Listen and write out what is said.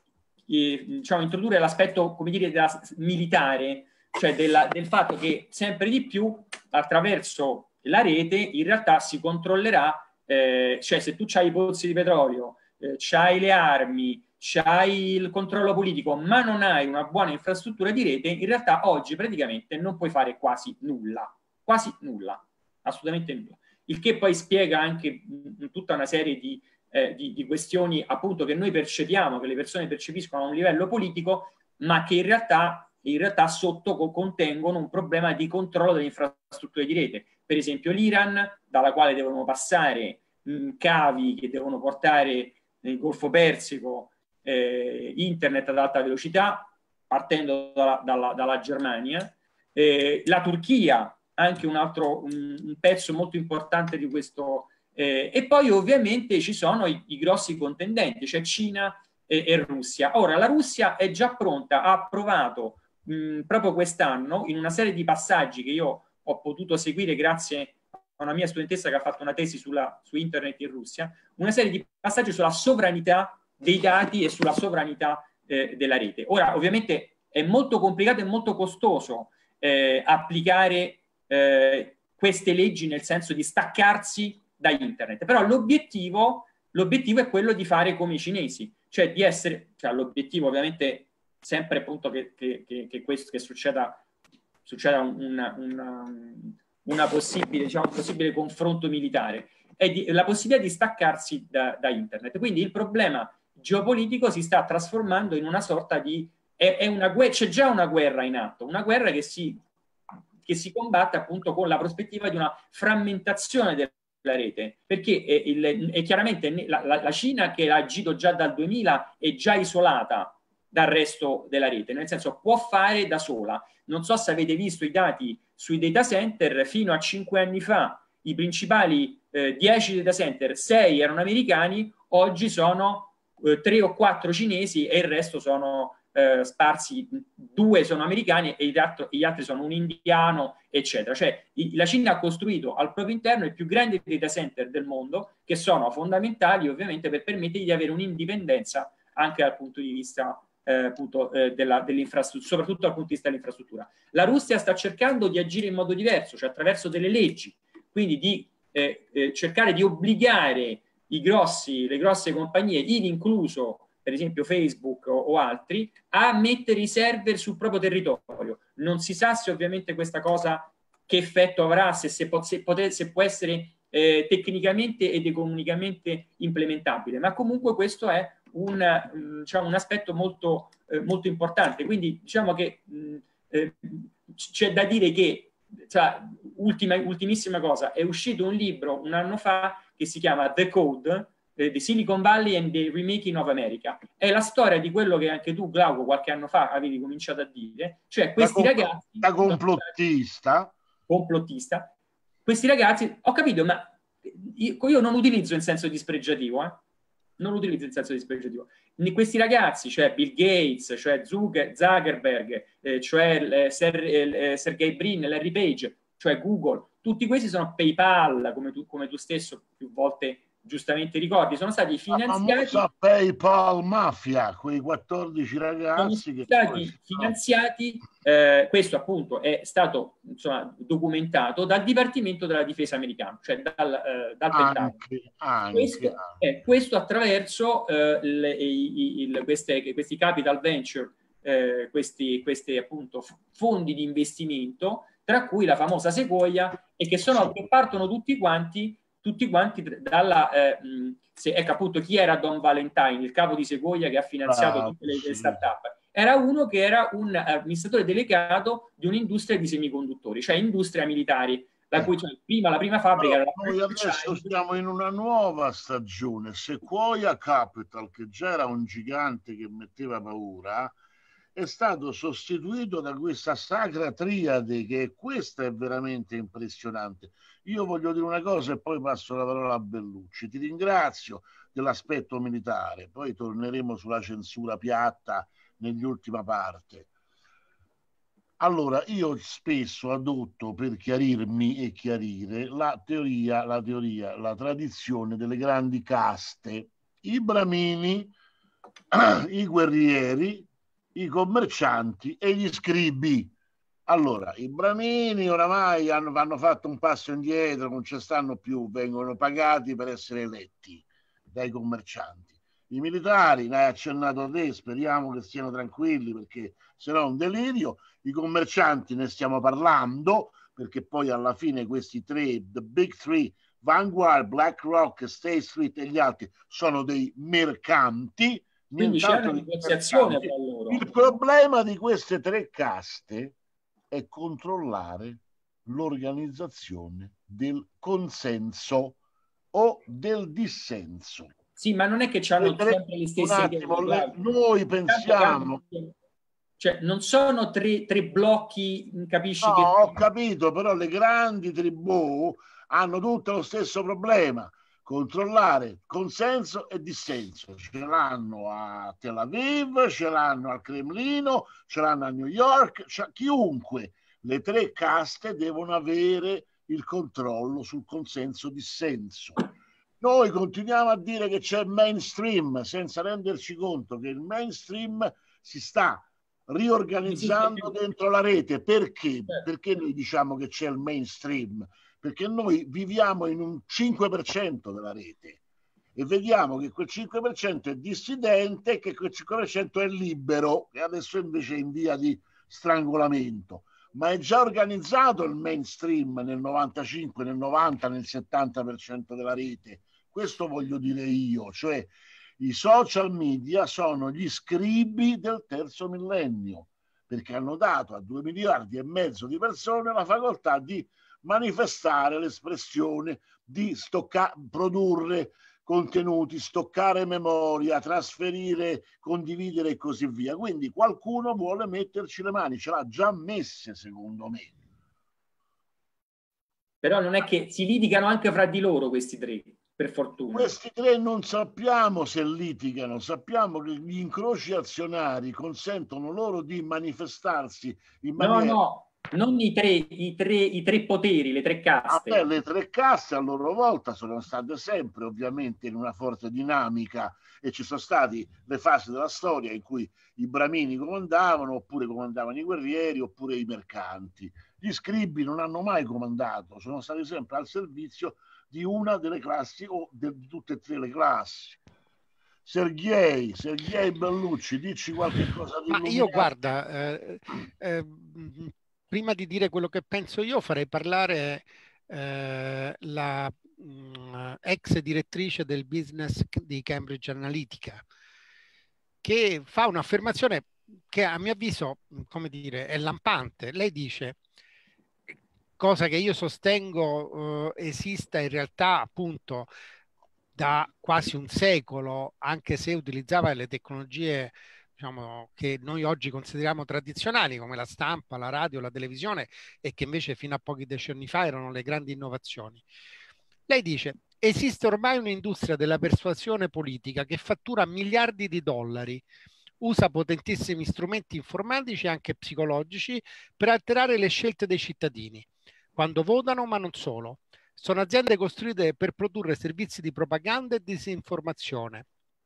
diciamo, introdurre l'aspetto, come dire, della, militare, cioè della, del fatto che sempre di più attraverso la rete in realtà si controllerà, eh, cioè se tu hai i pozzi di petrolio, eh, c'hai le armi, c'hai il controllo politico, ma non hai una buona infrastruttura di rete, in realtà oggi praticamente non puoi fare quasi nulla quasi nulla, assolutamente nulla. Il che poi spiega anche tutta una serie di, eh, di, di, questioni appunto che noi percepiamo, che le persone percepiscono a un livello politico, ma che in realtà, in realtà sotto contengono un problema di controllo delle infrastrutture di rete. Per esempio l'Iran, dalla quale devono passare mh, cavi che devono portare nel Golfo Persico eh, internet ad alta velocità, partendo dalla, dalla, dalla Germania, eh, la Turchia anche un altro un, un pezzo molto importante di questo. Eh, e poi ovviamente ci sono i, i grossi contendenti, cioè Cina e, e, Russia. Ora, la Russia è già pronta, ha approvato mh, proprio quest'anno in una serie di passaggi che io ho potuto seguire grazie a una mia studentessa che ha fatto una tesi sulla, su internet in Russia, una serie di passaggi sulla sovranità dei dati e sulla sovranità eh, della rete. Ora, ovviamente è molto complicato e molto costoso eh, applicare eh, queste leggi nel senso di staccarsi da internet. Però l'obiettivo, l'obiettivo è quello di fare come i cinesi, cioè di essere, cioè l'obiettivo ovviamente sempre appunto che, che, che, che questo, succeda, succeda una, una, una possibile, diciamo, un possibile confronto militare, è di, la possibilità di staccarsi da, da, internet. Quindi il problema geopolitico si sta trasformando in una sorta di... È, una, c'è già una guerra in atto, una guerra che si che si combatte appunto con la prospettiva di una frammentazione della rete, perché è, il, è chiaramente la, la, Cina che ha agito già dal 2000 è già isolata dal resto della rete, nel senso può fare da sola. Non so se avete visto i dati sui data center, fino a cinque anni fa i principali eh, 10 data center, 6 erano americani, oggi sono eh, 3 o 4 cinesi e il resto sono eh, sparsi, due sono americani e gli altri, sono un indiano, eccetera. Cioè la Cina ha costruito al proprio interno i più grandi data center del mondo, che sono fondamentali ovviamente per permettergli di avere un'indipendenza anche dal punto di vista eh, appunto, eh, della, dell'infrastruttura, soprattutto dal punto di vista dell'infrastruttura. La Russia sta cercando di agire in modo diverso, cioè attraverso delle leggi, quindi di eh, eh cercare di obbligare i grossi, le grosse compagnie, ivi incluso per esempio Facebook o, o, altri, a mettere i server sul proprio territorio. Non si sa se ovviamente questa cosa che effetto avrà, se, se, se, poter, se può essere eh, tecnicamente ed economicamente implementabile, ma comunque questo è un, mh, diciamo, un aspetto molto, eh, molto importante. Quindi diciamo che mh, eh, c'è da dire che, cioè, ultima, ultimissima cosa, è uscito un libro un anno fa che si chiama The Code, eh, The Silicon Valley and the Remaking of America. È la storia di quello che anche tu, Glauco, qualche anno fa avevi cominciato a dire, cioè questi da ragazzi... Da complottista. Complottista. Questi ragazzi, ho capito, ma io, non utilizzo in senso dispregiativo, eh? non utilizzo in senso dispregiativo. Questi ragazzi, cioè Bill Gates, cioè Zuckerberg, eh, cioè eh, Ser, eh, Sergey Brin, Larry Page, cioè Google, tutti questi sono PayPal, come tu, come tu stesso più volte giustamente ricordi, sono stati finanziati... La PayPal Mafia, quei 14 ragazzi sono che... stati finanziati, eh, questo appunto è stato insomma, documentato dal Dipartimento della Difesa americano, cioè dal, eh, dal anche, questo. Eh, questo, attraverso eh, il, il, il, queste, questi capital venture, eh, questi, questi appunto fondi di investimento, tra cui la famosa Sequoia, e che, sono, che partono tutti quanti tutti quanti dalla... Eh, se, ecco appunto chi era Don Valentine, il capo di Sequoia che ha finanziato ah, tutte le, le start-up. Era uno che era un amministratore delegato di un'industria di semiconduttori, cioè industria militari, la cui cioè, prima, la prima fabbrica era Noi adesso siamo in una nuova stagione. Sequoia Capital, che già era un gigante che metteva paura, è stato sostituito da questa sacra triade che questa è veramente impressionante. Io voglio dire una cosa e poi passo la parola a Bellucci. Ti ringrazio dell'aspetto militare, poi torneremo sulla censura piatta nell'ultima parte. Allora, io spesso adotto per chiarirmi e chiarire la teoria, la teoria, la tradizione delle grandi caste, i bramini, i guerrieri, i commercianti e gli scribi. Allora, i bramini oramai hanno, hanno, fatto un passo indietro, non ci stanno più, vengono pagati per essere eletti dai commercianti. I militari, ne hai accennato te, speriamo che siano tranquilli perché se no è un delirio. I commercianti ne stiamo parlando perché poi alla fine questi tre, the big three, Vanguard, BlackRock, State Street e gli altri sono dei mercanti. Quindi c'è una negoziazione tra loro. Il problema di queste tre caste è controllare l'organizzazione del consenso o del dissenso. Sì, ma non è che hanno tre, sempre le stesse attimo, le, Noi pensiamo... Cioè, non sono tre, tre blocchi, capisci? No, che... ho capito, però le grandi tribù hanno tutto lo stesso problema controllare consenso e dissenso. Ce l'hanno a Tel Aviv, ce l'hanno al Cremlino, ce l'hanno a New York, chiunque. Le tre caste devono avere il controllo sul consenso dissenso. Noi continuiamo a dire che c'è mainstream senza renderci conto che il mainstream si sta riorganizzando dentro la rete. Perché? Perché noi diciamo che c'è il mainstream? Perché noi viviamo in un 5% della rete e vediamo che quel 5% è dissidente e che quel 5% è libero e adesso invece è in via di strangolamento. Ma è già organizzato il mainstream nel 95, nel 90, nel 70% della rete. Questo voglio dire io, cioè i social media sono gli scribi del terzo millennio perché hanno dato a 2 miliardi e mezzo di persone la facoltà di manifestare l'espressione di stocca- produrre contenuti, stoccare memoria, trasferire, condividere e così via. Quindi qualcuno vuole metterci le mani, ce l'ha già messe secondo me. Però non è che si litigano anche fra di loro questi tre, per fortuna. Questi tre non sappiamo se litigano, sappiamo che gli incroci azionari consentono loro di manifestarsi in maniera... No, no, non i tre, i tre, i tre poteri, le tre caste. Ah, beh, le tre caste a loro volta sono state sempre ovviamente in una forte dinamica e ci sono state le fasi della storia in cui i bramini comandavano, oppure comandavano i guerrieri, oppure i mercanti. Gli scribi non hanno mai comandato, sono stati sempre al servizio di una delle classi o di tutte e tre le classi. Sergei, Sergei Bellucci, dici qualche cosa di Ma io guarda, eh, eh, prima di dire quello che penso io, farei parlare eh, la mh, mm, ex direttrice del business di Cambridge Analytica, che fa un'affermazione che a mio avviso, come dire, è lampante. Lei dice, cosa che io sostengo eh, esista in realtà appunto da quasi un secolo, anche se utilizzava le tecnologie diciamo, che noi oggi consideriamo tradizionali come la stampa, la radio, la televisione e che invece fino a pochi decenni fa erano le grandi innovazioni. Lei dice, esiste ormai un'industria della persuasione politica che fattura miliardi di dollari, usa potentissimi strumenti informatici e anche psicologici per alterare le scelte dei cittadini, quando votano ma non solo. Sono aziende costruite per produrre servizi di propaganda e disinformazione